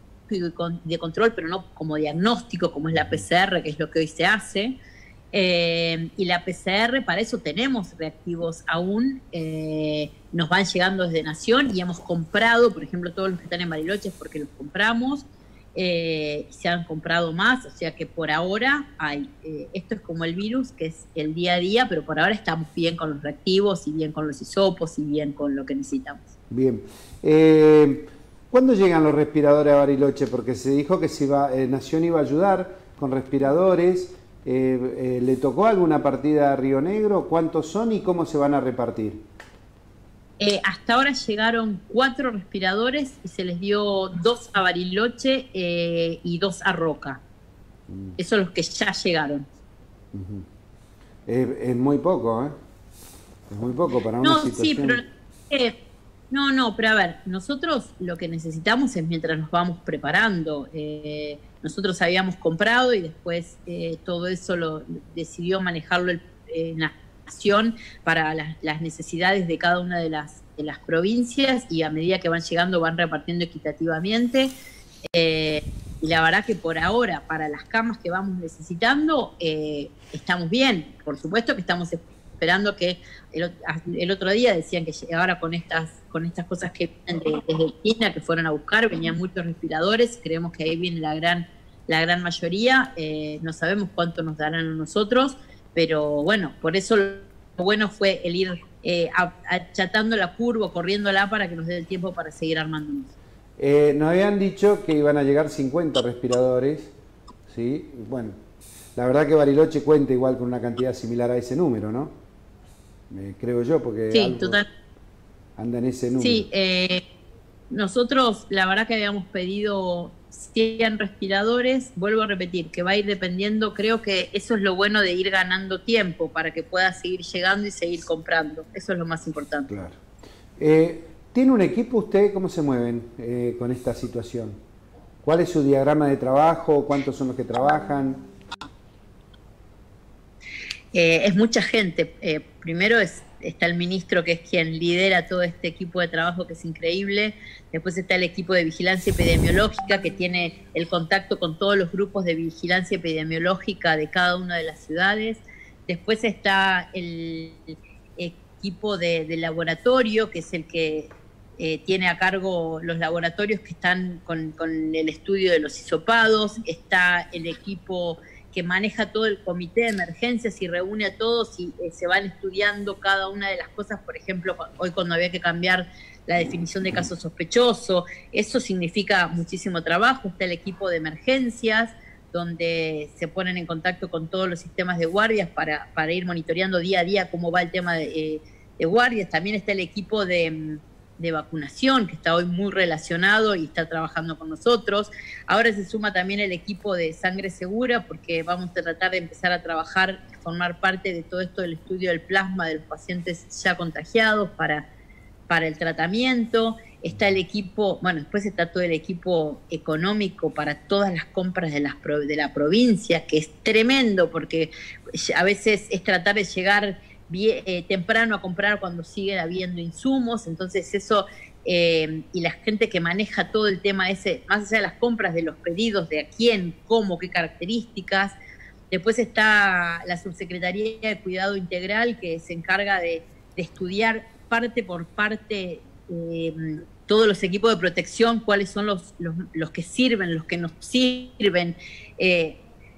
de control, pero no como diagnóstico, como es la PCR, que es lo que hoy se hace. Eh, y la PCR, para eso tenemos reactivos aún, eh, nos van llegando desde Nación y hemos comprado, por ejemplo, todos los que están en Bariloche porque los compramos, eh, se han comprado más, o sea que por ahora hay, esto es como el virus, que es el día a día, pero por ahora estamos bien con los reactivos y bien con los hisopos y bien con lo que necesitamos. Bien. ¿Cuándo llegan los respiradores a Bariloche? Porque se dijo que si va, Nación iba a ayudar con respiradores. Eh, eh, ¿Le tocó alguna partida a Río Negro? ¿Cuántos son y cómo se van a repartir? Eh, hasta ahora llegaron cuatro respiradores y se les dio dos a Bariloche y dos a Roca. Mm. Esos son los que ya llegaron. es, muy poco, ¿eh? Es muy poco para una no, Sí, pero, no, no, pero a ver, nosotros lo que necesitamos es mientras nos vamos preparando. Nosotros habíamos comprado y después eh, todo eso lo decidió manejarlo el, eh, la nación para las, necesidades de cada una de las, de las provincias y a medida que van llegando van repartiendo equitativamente. Eh, y la verdad que por ahora, para las camas que vamos necesitando, estamos bien. Por supuesto que estamos que el, otro día decían que ahora con estas con estas cosas que vienen desde China, que fueron a buscar, venían muchos respiradores, creemos que ahí viene la gran la gran mayoría, eh, no sabemos cuánto nos darán a nosotros, pero bueno, por eso lo bueno fue el ir eh, achatando la curva, corriéndola para que nos dé el tiempo para seguir armándonos. Eh, nos habían dicho que iban a llegar 50 respiradores, ¿sí? Bueno, La verdad que Bariloche cuenta igual con una cantidad similar a ese número, ¿no? Creo yo, porque sí, total. anda en ese número. Sí, eh, nosotros la verdad que habíamos pedido 100 respiradores, vuelvo a repetir, que va a ir dependiendo, creo que eso es lo bueno de ir ganando tiempo para que pueda seguir llegando y seguir comprando, eso es lo más importante. Claro. Eh, ¿Tiene un equipo usted? ¿Cómo se mueven eh, con esta situación? ¿Cuál es su diagrama de trabajo? ¿Cuántos son los que trabajan? Eh, es mucha gente. primero es está el ministro que es quien lidera todo este equipo de trabajo que es increíble. Después está el equipo de vigilancia epidemiológica que tiene el contacto con todos los grupos de vigilancia epidemiológica de cada una de las ciudades. Después está el equipo de, laboratorio que es el que eh, tiene a cargo los laboratorios que están con, con el estudio de los hisopados. Está el equipo que maneja todo el comité de emergencias y reúne a todos y eh, se van estudiando cada una de las cosas, por ejemplo, hoy cuando había que cambiar la definición de caso sospechoso, eso significa muchísimo trabajo, está el equipo de emergencias, donde se ponen en contacto con todos los sistemas de guardias para, ir monitoreando día a día cómo va el tema de, eh, de guardias, también está el equipo de mm, de vacunación, que está hoy muy relacionado y está trabajando con nosotros. Ahora se suma también el equipo de sangre segura, porque vamos a tratar de empezar a trabajar, formar parte de todo esto del estudio del plasma de los pacientes ya contagiados para, para el tratamiento. Está el equipo, bueno, después está todo el equipo económico para todas las compras de, las, de la provincia, que es tremendo, porque a veces es tratar de llegar eh, temprano a comprar cuando sigue habiendo insumos, entonces eso eh, y la gente que maneja todo el tema ese, más allá de las compras, de los pedidos, de a quién, cómo, qué características. Después está la Subsecretaría de Cuidado Integral que se encarga de, estudiar parte por parte eh, todos los equipos de protección, cuáles son los, los, que sirven, los que nos sirven. Eh,